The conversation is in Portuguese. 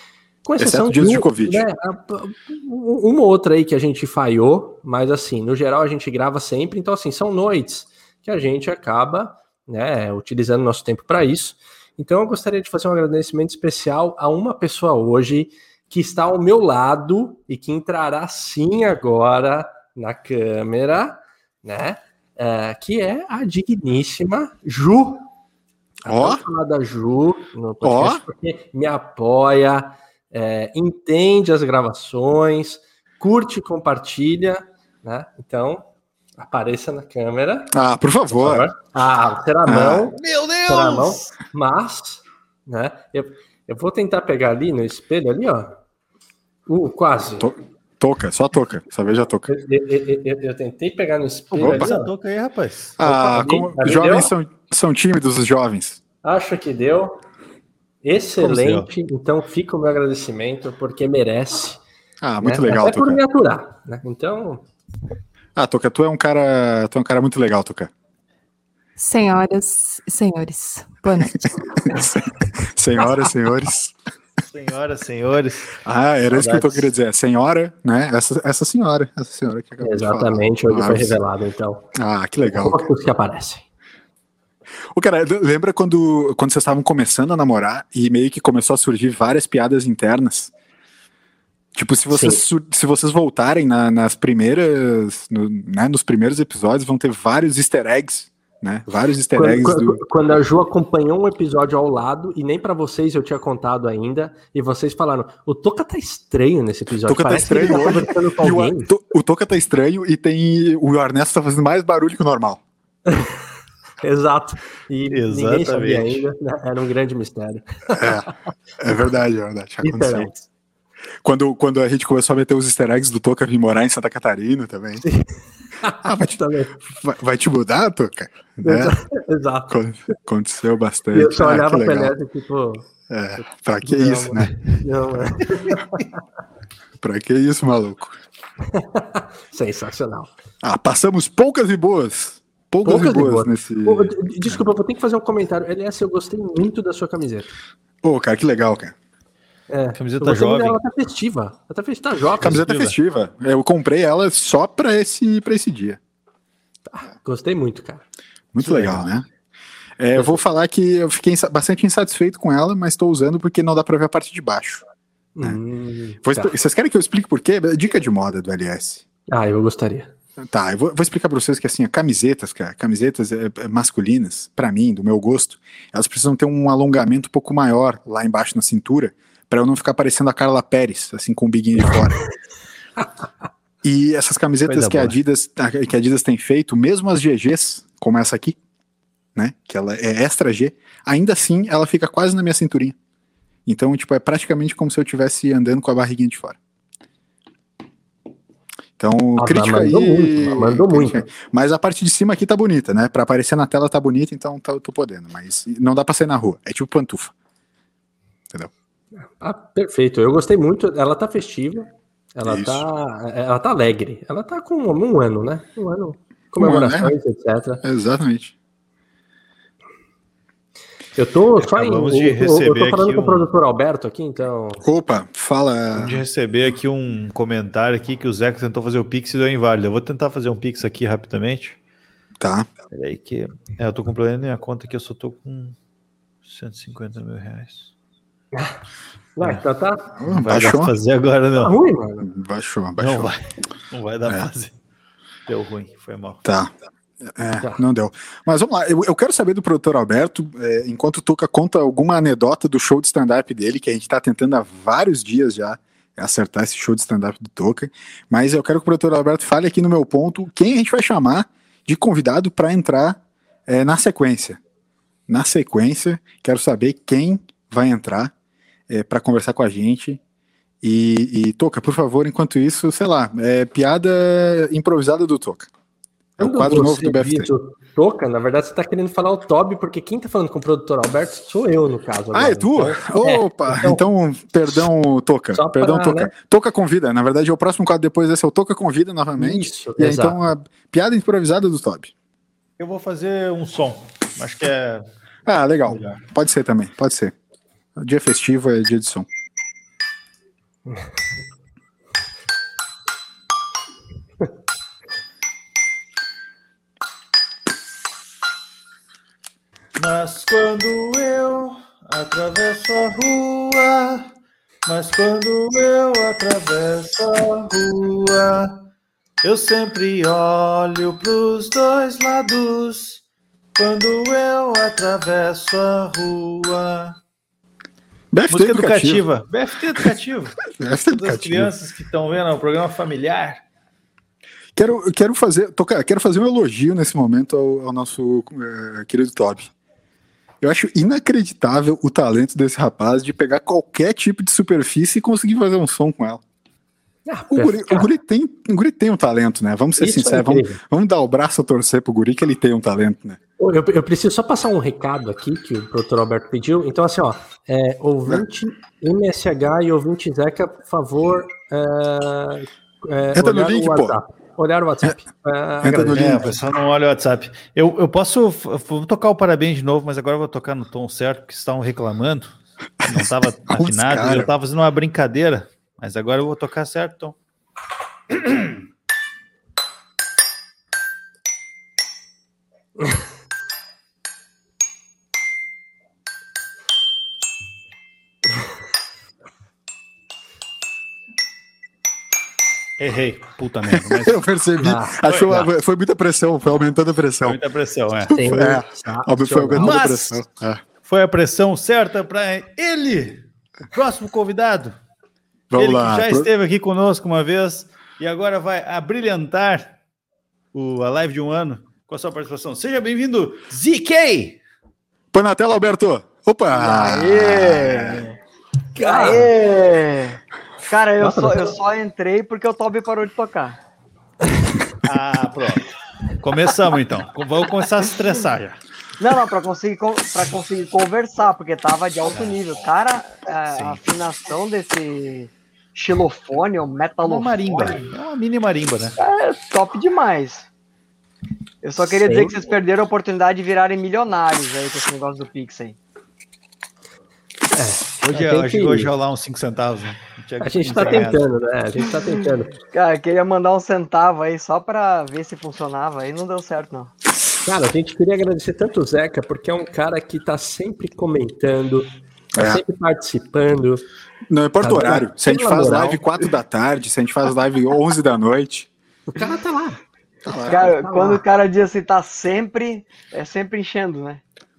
Com Exceto dias de Covid. né, um- uma ou outra aí que a gente falhou, mas assim, no geral a gente grava sempre, então assim, são noites que a gente acaba, né, utilizando nosso tempo para isso. Então eu gostaria de fazer um agradecimento especial a uma pessoa hoje que está ao meu lado e que entrará sim agora na câmera, né? é, que é a digníssima Ju. Ó. Falar da Ju no podcast porque me apoia, é, entende as gravações, curte, compartilha, né? Então, apareça na câmera. Ah, por por favor. Ah, será não, Meu será não, Deus! mas, né? Eu, eu vou tentar pegar ali no espelho ali, ó. Uh, quase. Tô- Toca, só toca. Essa vez já toca. Eu, eu- eu- eu- tentei pegar no espelho Opa. ali, touca aí, rapaz. Ah, ali, como ali os jovens são, são tímidos, os jovens. Acho que deu. Excelente. Então fica o meu agradecimento, porque merece. Ah, muito né? legal, Até por Toca. me aturar. Né? Então, Ah, Toca, tu é um cara, tu é um cara muito legal, Toca. Senhoras e senhores, boa noite. Senhoras, senhores. Senhoras, senhores. Ah, era isso que eu Saudades. queria dizer. Senhora, né? Essa, essa senhora, essa senhora que acabou de falar. exatamente, hoje Ah, foi revelado. Então, Ah, que legal. poucos que aparecem. O cara, lembra quando, quando vocês estavam começando a namorar e meio que começou a surgir várias piadas internas? Tipo, se vocês, se vocês voltarem na- nas primeiras, no- né, nos primeiros episódios, vão ter vários easter eggs, né? Vários easter Quando, eggs do... quando- quando a Ju acompanhou um episódio ao lado, e nem pra vocês eu tinha contado ainda, e vocês falaram: o Toca tá estranho nesse episódio. Toca tá estranho hoje, conversando com E o, o Toca tá estranho e tem o Ernesto tá fazendo mais barulho que o normal. Exato. E ninguém sabia Exatamente. ainda. né? Era um grande mistério. É verdade, é verdade. Aconteceu. Quando, quando a gente começou a meter os easter eggs do Toca vir morar em Santa Catarina também. Ah, vai, te, vai, vai te mudar, Toca? Né? Exato. Acon- Aconteceu E bastante. eu só Ah, olhava pra legal. ele tipo, É, pra que Não, isso, né? não, é Pra que isso, maluco? sensacional. Ah, passamos poucas e boas. Poucas, Poucas e e boas, boas. nesse. Pô, desculpa, eu vou ter que fazer um comentário. LS, eu gostei muito da sua camiseta. Pô, cara, que legal, cara. É, Camiseta jovem. Ela tá festiva. Ela tá festiva, tá jovem. Camiseta festiva. Eu comprei ela só pra esse, pra esse dia. Gostei muito, cara. Muito Que legal, legal. né? É, eu vou falar que eu fiquei insa- bastante insatisfeito com ela, mas tô usando porque não dá pra ver a parte de baixo. Hum, Vou tá. Vocês querem que eu explique por quê? Dica de moda do LS. Ah, eu gostaria. Tá, eu vou, vou explicar pra vocês que assim, camisetas, cara, camisetas é, é, masculinas, pra mim, do meu gosto, elas precisam ter um alongamento um pouco maior lá embaixo na cintura, pra eu não ficar parecendo a Carla Pérez, assim, com o biguinho de fora. e essas camisetas Coisa que a. Adidas, que a Adidas tem feito, mesmo as GGs, como essa aqui, né, que ela é extra G, ainda assim ela fica quase na minha cinturinha. Então, tipo, é praticamente como se eu estivesse andando com a barriguinha de fora. Então, Ah, crítica aí. mandou muito, mandou crítica muito. aí. Mas a parte de cima aqui tá bonita, né? Pra aparecer na tela tá bonita, então tá, eu tô podendo. Mas não dá pra sair na rua. É tipo pantufa. Ah, perfeito. Eu gostei muito. Ela tá festiva. Ela Isso. tá, ela tá alegre. Ela tá com um ano, né? Um ano. Um ano, Comemorações, etc. Exatamente. Eu tô só em, de eu, eu- eu receber tô falando aqui com o um- produtor Alberto aqui, então. Opa, fala. Acabamos de receber aqui um comentário aqui que o Zeca tentou fazer o Pix e deu inválido. Eu vou tentar fazer um Pix aqui rapidamente. Tá. Peraí que... É, eu tô com problema na minha conta aqui, eu só tô com 150 mil reais. Vai, tá, tá, Não vai dar Baixou? pra fazer agora, tá não. ruim, mano. Baixou, Não baixou. vai. Não vai dar É. pra fazer. Deu ruim, foi mal. Tá. É, Tá. não deu. Mas vamos lá, eu, eu quero saber do produtor Alberto, é, enquanto o Tuca conta alguma anedota do show de stand-up dele, que a gente tá tentando há vários dias já acertar esse show de stand-up do Tuca. Mas eu quero que o produtor Alberto fale aqui no meu ponto quem a gente vai chamar de convidado para entrar é, na sequência. Na sequência, quero saber quem vai entrar para conversar com a gente. E, e Toca, por favor, enquanto isso, sei lá, é, piada improvisada do Toca. É o quadro novo do BFT. diz o Toca, na verdade, você tá querendo falar o Toby, porque quem tá falando com o produtor Alberto sou eu, no caso. Ah, agora. é tu? Então, é, Opa, então- então, perdão, Toca. Perdão, pra, Toca. né? Toca convida. Na verdade, é o próximo quadro depois desse é o Toca convida novamente. Isso, E aí, então, a piada improvisada do Toby. Eu vou fazer um som. Acho que é. Ah, legal. Melhor. Pode ser também, pode ser. Dia festivo é dia de som. Mas quando eu atravesso a rua, mas quando eu atravesso a rua, eu sempre olho pros dois lados. Quando eu atravesso a rua. BFT Música educativa. educativa. BFT educativo. BFT Das educativa. crianças que estão vendo o programa familiar. Quero, quero fazer, Toca, quero fazer um elogio nesse momento ao, ao nosso eh, querido Toby. Eu acho inacreditável o talento desse rapaz de pegar qualquer tipo de superfície e conseguir fazer um som com ela. Ah, O guri, o guri tem, o guri tem um talento, né? Vamos ser Isso é sinceros, vamos, vamos dar o braço a torcer pro guri que ele tem um talento, né? Eu, eu preciso só passar um recado aqui que o produtor Alberto pediu. Então, assim, ó, é, ouvinte MSH e ouvinte Zeca, por favor, é, é, Entra no olhar link, o pô. WhatsApp. Olhar o WhatsApp. É, Entra no. É, link. o pessoal não olha o WhatsApp. Eu, eu posso. Vou tocar o parabéns de novo, mas agora eu vou tocar no tom certo, porque vocês estavam reclamando. Não estava afinado, eu estava fazendo uma brincadeira. Mas agora eu vou tocar certo, Tom. Errei, puta merda. Mas Eu percebi. Ah, Achou, foi- foi muita pressão, foi aumentando a pressão. muita pressão, é. Tem É, Óbvio, foi aumentando a Mas- pressão. É. Foi a pressão certa para ele. Próximo convidado. Vamos ele lá. que já esteve aqui conosco uma vez e agora vai abrilhantar o, a live de um ano com a sua participação. Seja bem-vindo, ZK! Põe na tela, Alberto. Opa! Aê! Cara, Aê! Cara, eu Nossa, só, eu só entrei porque o Toby parou de tocar. Ah, pronto. Começamos então. Vamos começar a se estressar já. Não, não, pra conseguir, pra conseguir conversar, porque tava de alto nível. Cara, a, Sim. a afinação desse xilofone, ou Uma metalofone, marimba. É uma mini marimba, né? é top demais. Eu só queria dizer que vocês perderam a oportunidade de virarem milionários aí com esse negócio do Pix aí. Hoje, É, tem acho que hoje rolar uns 5 centavos. Né? A gente tá 15 reais. tentando, né? A gente tá tentando. Cara, eu queria mandar um centavo aí só pra ver se funcionava aí, não deu certo não. Cara, a gente queria agradecer tanto o Zeca, porque é um cara que tá sempre comentando, tá É. sempre participando. Não importa o Tá, horário. Se a gente faz moral. live 4 da tarde, se a gente faz live 11 da noite. O cara tá lá. Cara, tá quando lá. o cara diz assim, tá sempre, é sempre enchendo, né?